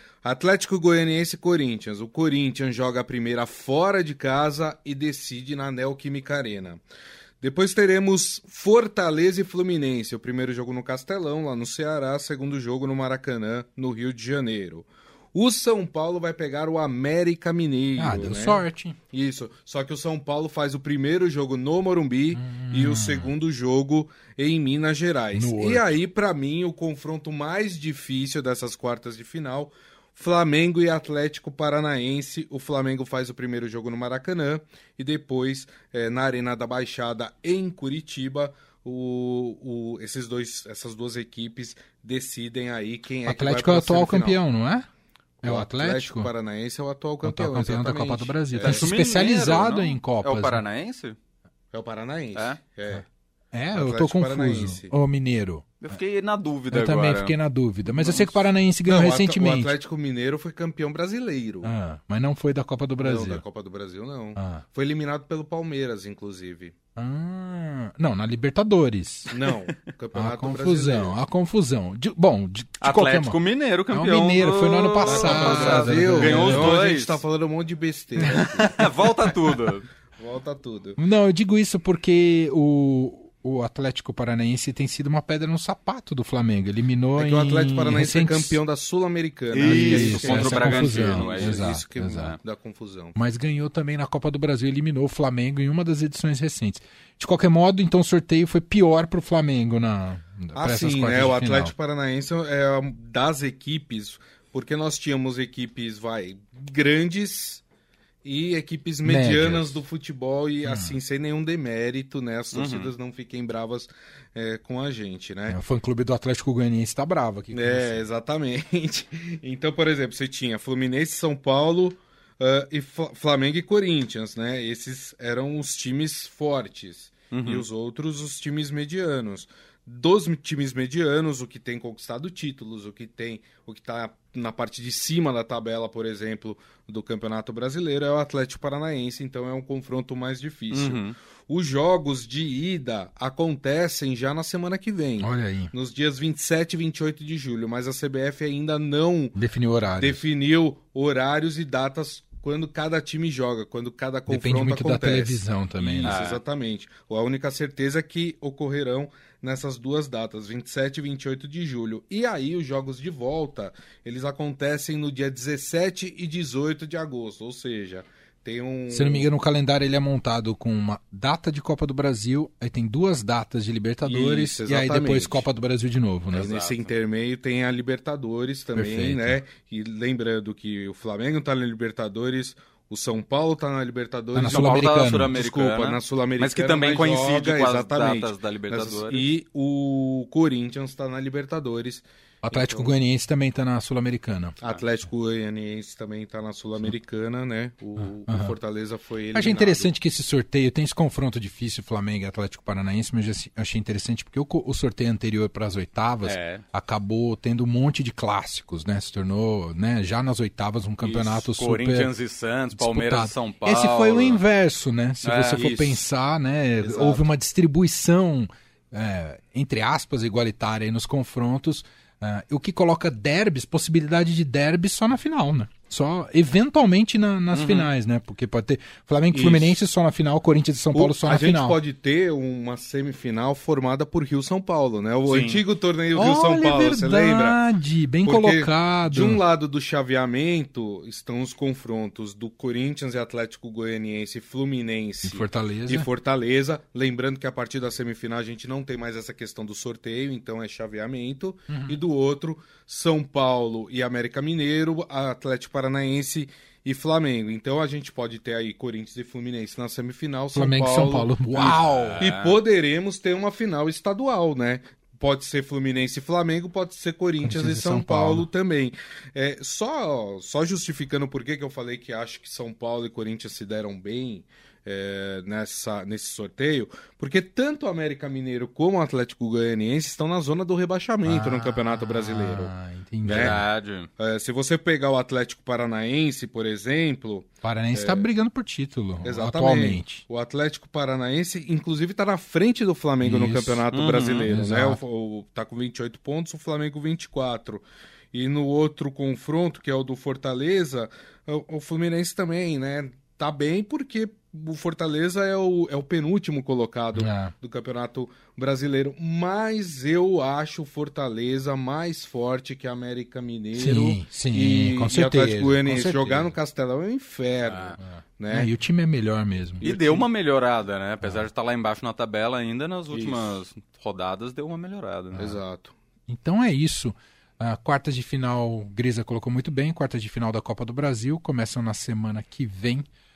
Atlético Goianiense e Corinthians. O Corinthians joga a primeira fora de casa e decide na Neoquímica Arena. Depois teremos Fortaleza e Fluminense. O primeiro jogo no Castelão, lá no Ceará. Segundo jogo no Maracanã, no Rio de Janeiro. O São Paulo vai pegar o América Mineiro. Ah, deu né? sorte. Isso. Só que o São Paulo faz o primeiro jogo no Morumbi hum. e o segundo jogo em Minas Gerais. No e aí, para mim, o confronto mais difícil dessas quartas de final. Flamengo e Atlético Paranaense. O Flamengo faz o primeiro jogo no Maracanã e depois é, na Arena da Baixada em Curitiba. O, o, esses dois, essas duas equipes decidem aí quem é o Atlético que vai é o atual campeão, não é? É o Atlético? O Atlético Paranaense é o atual campeão. O atual campeão exatamente. da Copa do Brasil. Está é. especializado Mineiro, em Copas. É o Paranaense? Né? É o Paranaense. É? É, é eu tô confuso. Paranaense. O Mineiro. Eu fiquei na dúvida eu agora. também fiquei na dúvida. Mas não, eu sei que o Paranaense ganhou não, recentemente. O Atlético Mineiro foi campeão brasileiro. Ah, mas não foi da Copa do Brasil. Não, da Copa do Brasil não. Ah. Foi eliminado pelo Palmeiras, inclusive. Ah, não, na Libertadores. Não, campeonato é a confusão, brasileiro. a confusão. De, bom, de, de Atlético Mineiro, campeão. É Mineiro, foi no ano passado. Do Ah, Brasil, ganhou os dois. A gente tá falando um monte de besteira. É Volta tudo. Volta tudo. Não, eu digo isso porque o, o Atlético Paranaense tem sido uma pedra no sapato do Flamengo. Eliminou é que o Atlético Paranaense recentes... é campeão da Sul-Americana. Isso, isso, contra o Bragantino. É exato, isso que exato. dá confusão. Mas ganhou também na Copa do Brasil, eliminou o Flamengo em uma das edições recentes. De qualquer modo, então o sorteio foi pior para o Flamengo na ah, sim, né? O Atlético Paranaense é das equipes, porque nós tínhamos equipes, vai, grandes e equipes medianas Médias. do futebol e ah. assim sem nenhum demérito, né? As torcidas uhum. não fiquem bravas é, com a gente, né? É, o fã-clube do Atlético Goianiense está bravo aqui. É, exatamente. Então, por exemplo, você tinha Fluminense, São Paulo uh, e Flamengo e Corinthians, né? Esses eram os times fortes uhum. e os outros os times medianos. Dos times medianos, o que tem conquistado títulos, o que tem, o que está na parte de cima da tabela, por exemplo, do Campeonato Brasileiro é o Atlético Paranaense, então é um confronto mais difícil. Uhum. Os jogos de ida acontecem já na semana que vem. Olha aí. Nos dias 27 e 28 de julho, mas a CBF ainda não definiu horários. Definiu horários e datas quando cada time joga, quando cada confronto Depende muito acontece. da televisão também. Isso, né? exatamente. A única certeza é que ocorrerão nessas duas datas, 27 e 28 de julho. E aí os jogos de volta, eles acontecem no dia 17 e 18 de agosto, ou seja, tem um... Se não me engano, o calendário ele é montado com uma data de Copa do Brasil, aí tem duas datas de Libertadores Isso, e aí depois Copa do Brasil de novo, né? nesse intermeio tem a Libertadores também, Perfeito. né? E lembrando que o Flamengo está na Libertadores, o São Paulo está na Libertadores. Ah, Tá na Sul-Americana. Tá Desculpa, na Sul-Americana. Mas que também mas coincide joga, com as exatamente. datas da Libertadores. E o Corinthians está na Libertadores. Atlético então, Goianiense também está na Sul-Americana. Atlético Goianiense também está na Sul-Americana, né? O, Ah. uhum. o, Fortaleza foi eliminado. Achei é interessante que esse sorteio tem esse confronto difícil Flamengo e Atlético Paranaense, mas achei interessante porque o, o sorteio anterior para as oitavas é. acabou tendo um monte de clássicos, né? Se tornou, né? Já nas oitavas um campeonato isso, super Corinthians e Santos, Palmeiras e São Paulo. Esse foi o inverso, né? Se é, você for isso. pensar, né? Exato. Houve uma distribuição é, entre aspas é, igualitária nos confrontos. Uh, o que coloca derbys, possibilidade de derby só na final, né? Só eventualmente na- nas finais, né? Porque pode ter Flamengo e Uhum. Isso. Fluminense só na final, Corinthians e São Paulo O- só a na gente final. pode ter uma semifinal formada por Rio São Paulo, né? O Sim. antigo torneio Olha, Rio São é Paulo, você lembra? verdade, bem Porque colocado. De um lado do chaveamento estão os confrontos do Corinthians e Atlético Goianiense, Fluminense E Fortaleza. e Fortaleza. Lembrando que a partir da semifinal a gente não tem mais essa questão do sorteio, então é chaveamento. Uhum. E do outro, São Paulo e América Mineiro, Atlético Paranaense e Flamengo. Então a gente pode ter aí Corinthians e Fluminense na semifinal, São Flamengo e Paulo. São Paulo. Uau! E Ah. poderemos ter uma final estadual, né? Pode ser Fluminense e Flamengo, pode ser Corinthians e Corinthians São, Paulo. também. É, só, só justificando por que que eu falei que acho que São Paulo e Corinthians se deram bem é, nessa, nesse sorteio, porque tanto o América Mineiro como o Atlético Goianiense estão na zona do rebaixamento no Campeonato Brasileiro. Ah, entendi. Verdade. É, se você pegar o Atlético Paranaense, por exemplo, O Paranense está brigando por título É. Exatamente. atualmente. O Atlético Paranaense, inclusive, está na frente do Flamengo no Isso. Campeonato Uhum, Brasileiro, né? exato. O, o, tá com 28 pontos, o Flamengo 24. E no outro confronto, que é o do Fortaleza, o, o Fluminense também, né? Tá bem porque o Fortaleza é o, é o penúltimo colocado Ah, do Campeonato Brasileiro. Mas eu acho o Fortaleza mais forte que a América Mineiro. sim, sim, E, com e certeza. Atlético com Goianiense certeza. jogar no Castelão é um inferno, Ah. É, né? e o time é melhor mesmo. E deu uma melhorada, né? Ah. Apesar de estar lá embaixo na tabela, ainda nas últimas rodadas deu uma melhorada, é. né? Exato. Então é isso. Ah, quartas de final, Grisa colocou muito bem. Quartas de final da Copa do Brasil começam na semana que vem.